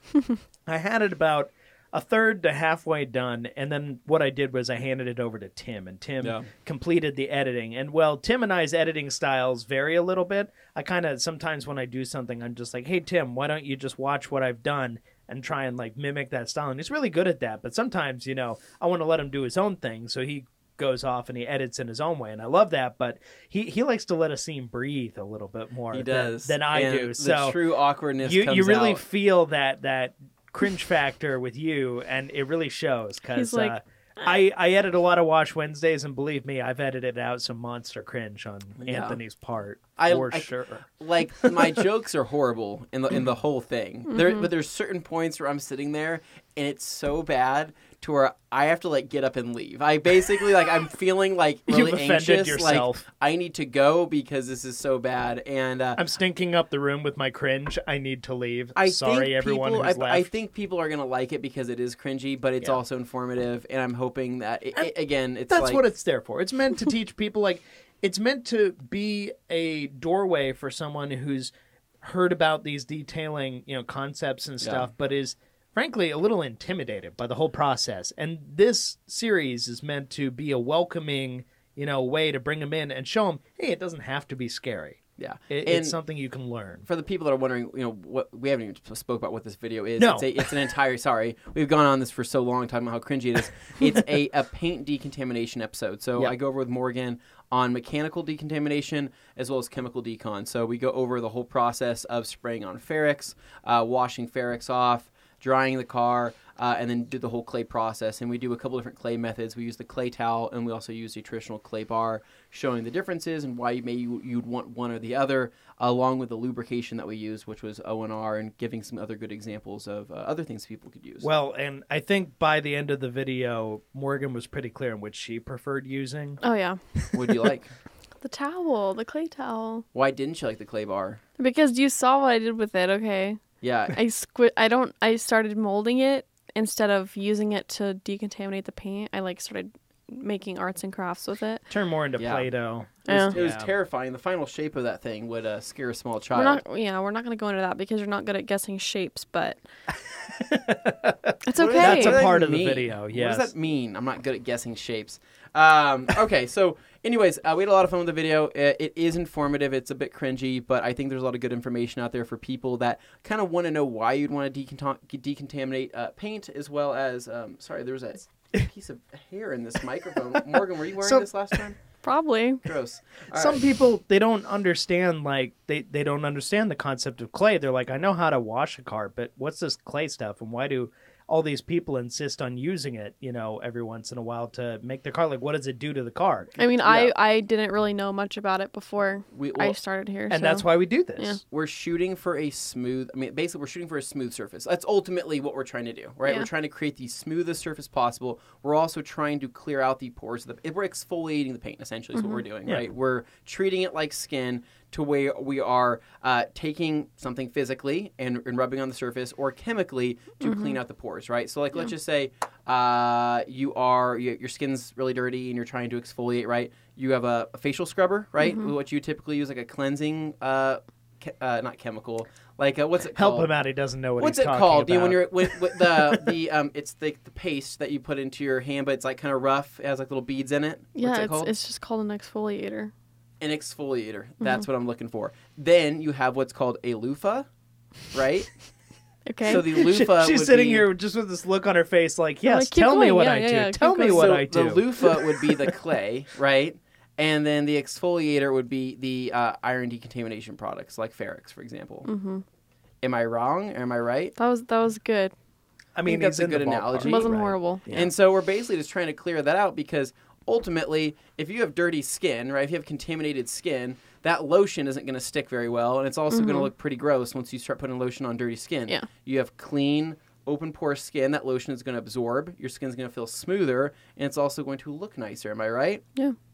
I had it about a third to halfway done, and then what I did was I handed it over to Tim, and Tim Yeah. completed the editing. And well, Tim and I's editing styles vary a little bit. I kind of sometimes when I do something, I'm just like, "Hey Tim, why don't you just watch what I've done and try and like mimic that style?" And he's really good at that. But sometimes, you know, I want to let him do his own thing, so he goes off and he edits in his own way, and I love that. But he he likes to let a scene breathe a little bit more he than- does. than, I And do. The So true awkwardness you you really out. feel that that cringe factor with you, and it really shows because like, uh, I I edit a lot of Wash Wednesdays, and believe me, I've edited out some monster cringe on Yeah. Anthony's part I- for I- sure. like my jokes are horrible in the in the whole thing. There, but there's certain points where I'm sitting there and it's so bad to where I have to like get up and leave. I basically like I'm feeling like You've really anxious. yourself. Like I need to go because this is so bad. And uh, I'm stinking up the room with my cringe. I need to leave. I Sorry, think everyone people, who's I, left. I think people are gonna like it because it is cringy, but it's Yeah. also informative. And I'm hoping that it, it- again, it's That's like, what it's there for. It's meant to teach people like it's meant to be a doorway for someone who's heard about these detailing, you know, concepts and stuff, but is frankly a little intimidated by the whole process. And this series is meant to be a welcoming, you know, way to bring them in and show them, hey, it doesn't have to be scary. yeah. It, it's something you can learn. for the people that are wondering, you know, what we haven't even spoke about what this video is. No. It's, a, it's an entire. sorry, we've gone on this for so long talking about how cringy it is. It's a, a paint decontamination episode. So Yeah. I go over with Morgan on mechanical decontamination as well as chemical decon. So we go over the whole process of spraying on ferrex, uh, washing ferrex off, drying the car, uh, and then do the whole clay process. And we do a couple different clay methods. We use the clay towel, and we also use the traditional clay bar, showing the differences and why you may you, you'd want one or the other, along with the lubrication that we use, which was ONR, and giving some other good examples of uh, other things people could use. Well, and I think by the end of the video, Morgan was pretty clear on which she preferred using. Oh yeah. Would you like? The towel, the clay towel. Why didn't you like the clay bar? Because you saw what I did with it, okay? Yeah, I squid I don't I started molding it instead of using it to decontaminate the paint. I like started making arts and crafts with it. Turn more into Yeah. Play-Doh. It was, Yeah. it was Yeah. terrifying. The final shape of that thing would uh, scare a small We're child. not. Yeah, we're not going to go into that because you're not good at guessing shapes. But it's okay. does- That's what a does part that of the mean? video, What yes. does that mean? I'm not good at guessing shapes. Um, okay, so anyways, uh, we had a lot of fun with the video. It, it is informative. It's a bit cringy, but I think there's a lot of good information out there for people that kind of want to know why you'd want to decont- decontaminate uh, paint, as well as um, sorry, there was a piece of hair in this microphone. Morgan, were you wearing So- this last time? Probably. Gross. All Some right. people they don't understand like they they don't understand the concept of clay. They're like, I know how to wash a car, but what's this clay stuff, and why do all these people insist on using it? You know, every once in a while to make the car. Like, what does it do to the car? I mean, Yeah. I I didn't really know much about it before We, I started here. And so. that's why we do this. Yeah. we're shooting for a smooth i mean basically we're shooting for a smooth surface that's ultimately what we're trying to do right Yeah. we're trying to create the smoothest surface possible we're also trying to clear out the pores of the we're exfoliating the paint essentially is what mm-hmm. we're doing Yeah. right we're treating it like skin to where we are uh, taking something physically and, and rubbing on the surface or chemically to clean out the pores right so like let's just say uh, you are you, your skin's really dirty and you're trying to exfoliate right you have a, a facial scrubber right what you typically use like a cleansing uh, uh, not chemical, like uh, what's it called? Help him out. He doesn't know what What's it called? You know, when you're with, with the the um, it's the the paste that you put into your hand, but it's like kind of rough. It has like little beads in it. yeah, what's it it's it's just called an exfoliator. An exfoliator. Mm-hmm. That's what I'm looking for. Then you have what's called a loofah, right? Okay. So the She- loofah. she's would sitting be, here just with this look on her face, like, yes, like, keep tell me what Yeah, I yeah, do. yeah, tell me going. what so I do. the loofah would be the clay, right? And then the exfoliator would be the uh, iron decontamination products, like Ferrex, for example. mm-hmm. Am I wrong? Am I right? That was that was good. I mean, that's a good analogy. It wasn't right? horrible. Yeah. And so we're basically just trying to clear that out because ultimately, if you have dirty skin, right, if you have contaminated skin, that lotion isn't going to stick very well, and it's also going to mm-hmm. look pretty gross once you start putting lotion on dirty skin. Yeah. You have clean, open pore skin. That lotion is going to absorb. Your skin's going to feel smoother, and it's also going to look nicer. Am I right? Yeah.